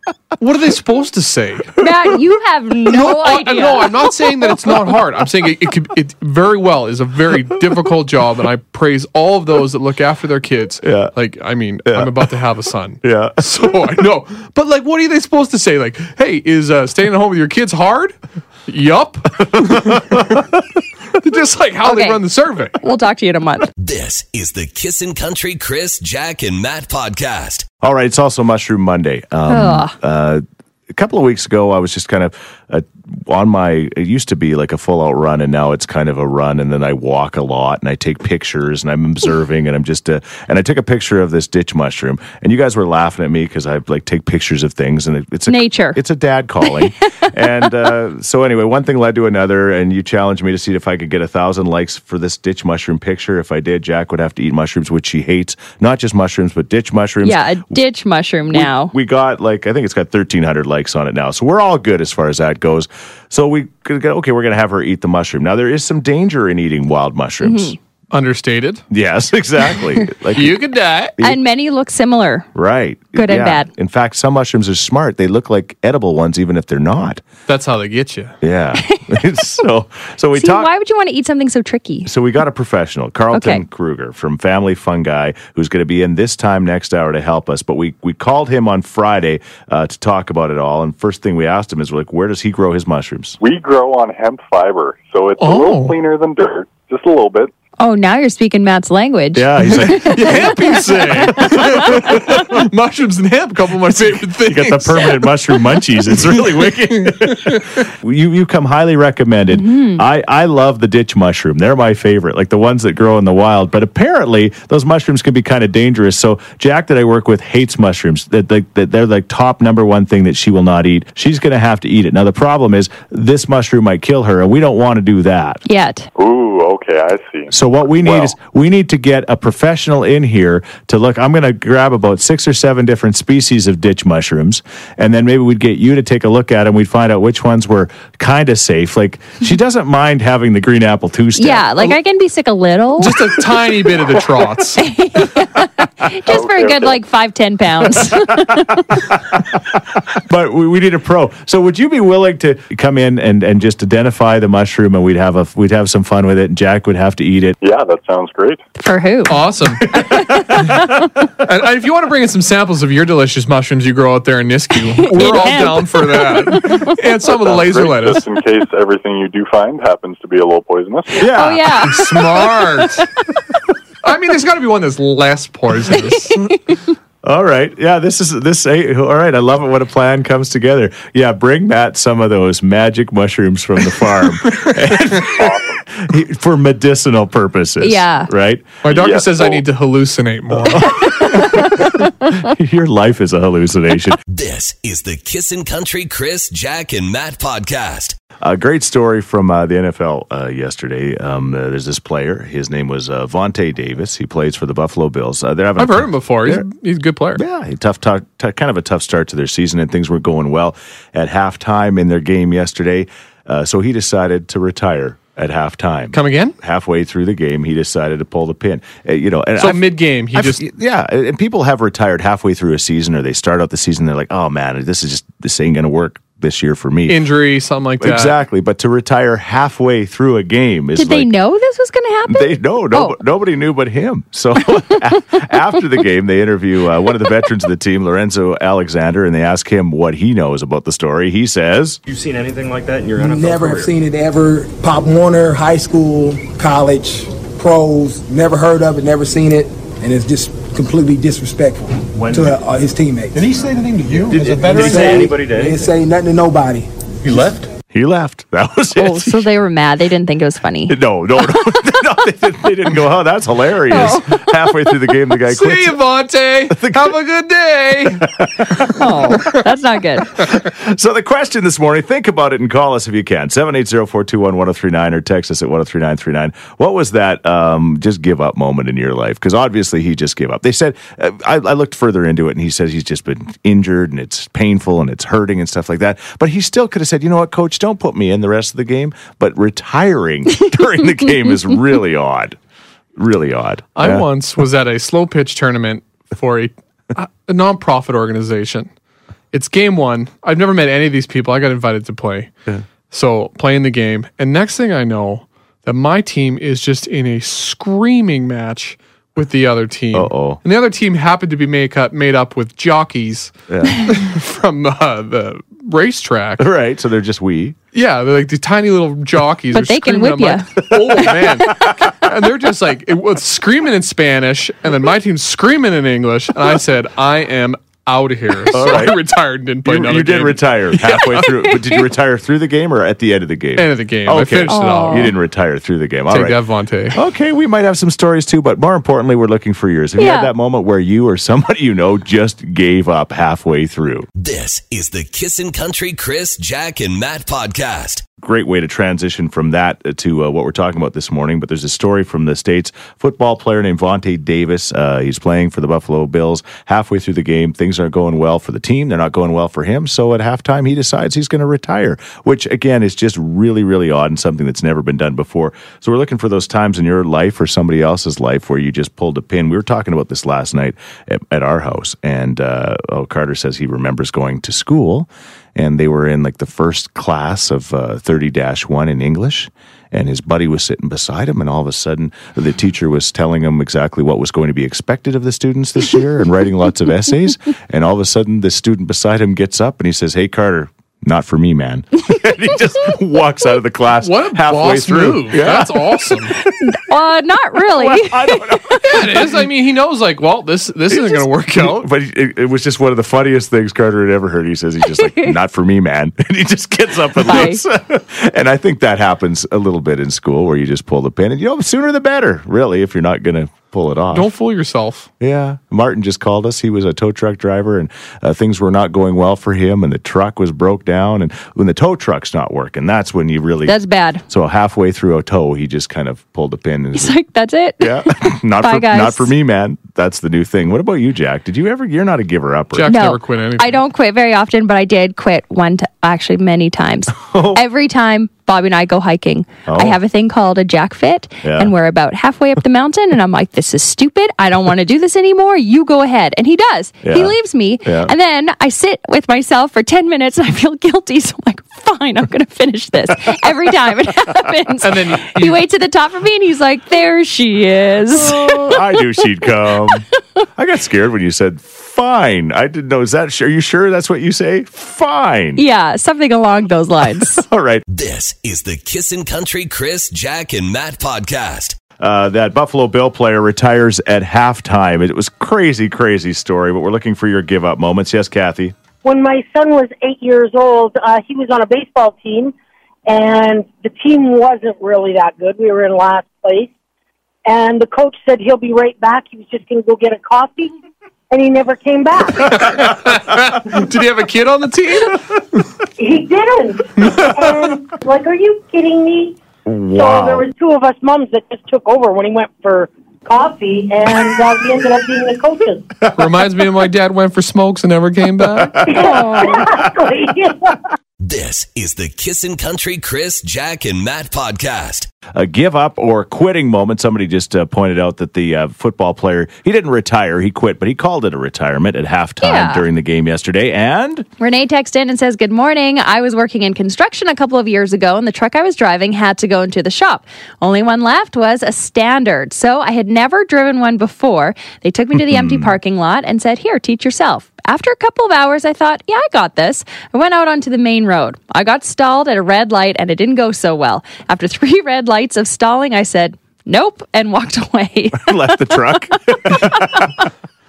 what are they supposed to say? Matt, you have no I- Oh, idea. no, I'm not saying that it's not hard. I'm saying it, it could it very well is a very difficult job, and I praise all of those that look after their kids. Yeah. Like, I mean, I'm about to have a son. Yeah. So I know. But like what are they supposed to say? Like, hey, is uh, staying at home with your kids hard? Yup. Just like how Okay. they run the survey. We'll talk to you in a month. This is the Kissin' Country Chris, Jack, and Matt podcast. All right, it's also Mushroom Monday. Um, uh, a couple of weeks ago, I was just kind of a on my it used to be like a full out run and now it's kind of a run and then I walk a lot and I take pictures and I'm observing and I'm just uh and I took a picture of this ditch mushroom and you guys were laughing at me because I like take pictures of things and it, it's a, Nature. it's a dad calling and uh, so anyway one thing led to another and you challenged me to see if I could get a thousand likes for this ditch mushroom picture if I did Jack would have to eat mushrooms which she hates not just mushrooms but ditch mushrooms Yeah, a ditch mushroom now. we got like I think it's got 1,300 likes on it now, so we're all good as far as that goes. So we could go, okay, we're gonna have her eat the mushroom. Now there is some danger in eating wild mushrooms. Mm-hmm. Understated. Yes, exactly. like You could die. and many look similar. right, Good and bad. In fact, some mushrooms are smart. They look like edible ones, even if they're not. That's how they get you. Yeah. so so we See, talked. why would you want to eat something so tricky? So we got a professional, Carlton Okay. Kruger from Family Fungi, who's going to be in this time next hour to help us. But we, we called him on Friday uh, to talk about it all. And first thing we asked him is, like, where does he grow his mushrooms? We grow on hemp fiber, so it's a Oh. little cleaner than dirt, just a little bit. Oh, now you're speaking Matt's language. Yeah, he's like, You hemp, you say? Mushrooms and hemp, couple of my favorite things. you got the permanent mushroom munchies. It's really wicked. you you come highly recommended. I I love the ditch mushroom. They're my favorite, like the ones that grow in the wild. But apparently, those mushrooms can be kind of dangerous. So Jack, that I work with, hates mushrooms. That like that they're like top number one thing that she will not eat. She's gonna have to eat it. Now the problem is this mushroom might kill her, and we don't want to do that. Yet. Ooh, okay, I see. So what we need Well- is we need to get a professional in here to look. I'm going to grab about six or seven different species of ditch mushrooms, and then maybe we'd get you to take a look at them. We'd find out which ones were kind of safe. Like she doesn't mind having the green apple two step. Yeah, like I can be sick a little. Just, Just a tiny bit of the trots. for a okay, good okay. like five, ten pounds. but we, we need a pro. So would you be willing to come in and, and just identify the mushroom, and we'd have a we'd have some fun with it, and Jack would have to eat it. Yeah, that sounds great. for who? Oh, Awesome. and if you want to bring in some samples of your delicious mushrooms you grow out there in Nisku, we're all hemp. down for that. And some of the laser Great, lettuce. Just in case everything you do find happens to be a little poisonous. Yeah. Oh yeah. Smart. I mean, there's got to be one that's less poisonous. All right. Yeah, this is this hey, all right. I love it when a plan comes together. Yeah, bring Matt some of those magic mushrooms from the farm. He- for medicinal purposes. Yeah. Right? My doctor Yes, says I well- need to hallucinate more. Your life is a hallucination. This is the Kissin' Country Chris, Jack, and Matt podcast. A great story from uh, the NFL uh, yesterday. Um, uh, there's this player. His name was uh, Vontae Davis. He plays for the Buffalo Bills. Uh, they're having a I've heard him before. He's, he's a good player. Yeah, a tough, tough, tough- kind of a tough start to their season, and things were going well at halftime in their game yesterday. Uh, so he decided to retire at halftime. Come again? halfway through the game, he decided to pull the pin. Uh, you know, and So I've- mid game, he I've- just yeah, and people have retired halfway through a season, or they start out the season, they're like, oh man, this is just this ain't gonna work this year for me. injury, something like that. Exactly, but to retire halfway through a game is Did they like- know this was going to happen? they no, no Oh. nobody knew but him. So after the game, they interview uh, one of the veterans of the team, Lorenzo Alexander, and they ask him what he knows about the story. He says, You've seen anything like that in your NFL Never career? have seen it ever. Pop Warner, high school, college, pros, never heard of it, never seen it, and it's just completely disrespectful When to did- uh, his teammates. Did he say anything to you? Did, They he say anybody to They didn't anything? say nothing to nobody. He left? he left. That was it. Oh, so they were mad. They didn't think it was funny. no, no, no, no they, didn't, they didn't go. Oh, that's hilarious! Oh. Halfway through the game, the guy See quits. you, Vontae. Have a good day. Oh, that's not good. So the question this morning, think about it and call us if you can. 780-421-1039 or text us at 103939. What was that um, just give up moment in your life? Because obviously he just gave up. They said, uh, I, I looked further into it and he says he's just been injured and it's painful and it's hurting and stuff like that. But he still could have said, you know what, coach, don't put me in the rest of the game. But retiring during the game is really odd. Really odd. I Yeah. once was at a slow pitch tournament for a, a nonprofit organization. It's game one. I've never met any of these people. I got invited to play. So playing the game. And next thing I know, that my team is just in a screaming match with the other team. Uh-oh. And the other team happened to be make up, made up with jockeys from uh, the racetrack. Right, so they're just we. Yeah, they're like these tiny little jockeys. But are they can screaming. whip I'm like, oh man! and they're just like it was screaming in Spanish, and then my team's screaming in English, and I said, "I am out of here. so I right. retired and didn't play You, another you did game. retire halfway through. But did you retire through the game or at the end of the game? End of the game. I finished it out. You didn't retire through the game. All Take right. that, Vontae. Okay, we might have some stories too, but more importantly, we're looking for yours. Have you Yeah. had that moment where you or somebody you know just gave up halfway through? This is the Kissin' Country Chris, Jack, and Matt podcast. Great way to transition from that to uh, what we're talking about this morning. But there's a story from the States football player named Vontae Davis. Uh, he's playing for the Buffalo Bills. Halfway through the game, things aren't going well for the team. They're not going well for him. So at halftime, he decides he's going to retire, which again is just really, really odd and something that's never been done before. So we're looking for those times in your life or somebody else's life where you just pulled a pin. We were talking about this last night at, at our house, and uh, oh, Carter says he remembers going to school and they were in like the first class of uh, 30-1 in english and his buddy was sitting beside him and all of a sudden the teacher was telling him exactly what was going to be expected of the students this year and writing lots of essays and all of a sudden the student beside him gets up and he says hey carter not for me man and he just walks out of the class What a halfway boss through move. That's awesome. Uh, not really. i don't know Yeah, it is. I mean, he knows like, well, this this isn't going to work out. Oh, But it, it was just one of the funniest things Carter had ever heard. He says he's just like, not for me, man. And he just gets up and Bye. leaves. and I think that happens a little bit in school where you just pull the pin. And you know, the sooner the better, really, if you're not going to pull it off. Don't fool yourself. Yeah. Martin just called us. He was a tow truck driver and uh, things were not going well for him. And the truck was broke down. And when the tow truck's not working, that's when you really. That's bad. so halfway through a tow, he just kind of pulled the pin. And It's like, that's it. yeah, not Bye, for guys. not for me, man. That's the new thing. What about you, Jack? Did you ever? You're not a giver up. Jack never quit anything. I don't quit very often, but I did quit one, t- actually many times. Every time Bobby and I go hiking, I Oh. have a thing called a jack fit, Yeah. and we're about halfway up the mountain, and I'm like, "This is stupid. I don't want to do this anymore. You go ahead." And he does. He Yeah. leaves me, Yeah. and then I sit with myself for ten minutes, and I feel guilty. So I'm like, "Fine, I'm going to finish this." Every time it happens, and then he waits at the top of me, and he's like, "There she is." Oh, I knew she'd come. I got scared when you said fine. I didn't know. Is that su- are you sure that's what you say? Fine. yeah, something along those lines. All right. This is the Kissin' Country Chris, Jack, and Matt podcast. Uh, that Buffalo Bill player retires at halftime. It was crazy, crazy story. But we're looking for your give up moments. Yes, Kathy. when my son was eight years old, uh, he was on a baseball team, and the team wasn't really that good. We were in last place, and the coach said he'll be right back. He was just going to go get a coffee, and he never came back. Did he have a kid on the team? he didn't. And like, are you kidding me? So there Wow. was two of us moms that just took over when he went for coffee, and uh, we ended up being the coaches. Reminds me of my dad went for smokes and never came back. Exactly. This is the Kissin' Country Chris, Jack, and Matt podcast. a give up or quitting moment. Somebody just uh, pointed out that the uh, football player he didn't retire, he quit, but he called it a retirement at halftime Yeah. during the game yesterday. And Renee texts in and says, Good morning. I was working in construction a couple of years ago, and the truck I was driving had to go into the shop. Only one left was a standard. So I had never driven one before. They took me to the empty parking lot and said, Here, teach yourself. After a couple of hours, I thought, Yeah, I got this. I went out onto the main road. I got stalled at a red light, and it didn't go so well. After three red lights of stalling, I said, Nope, and walked away. left the truck.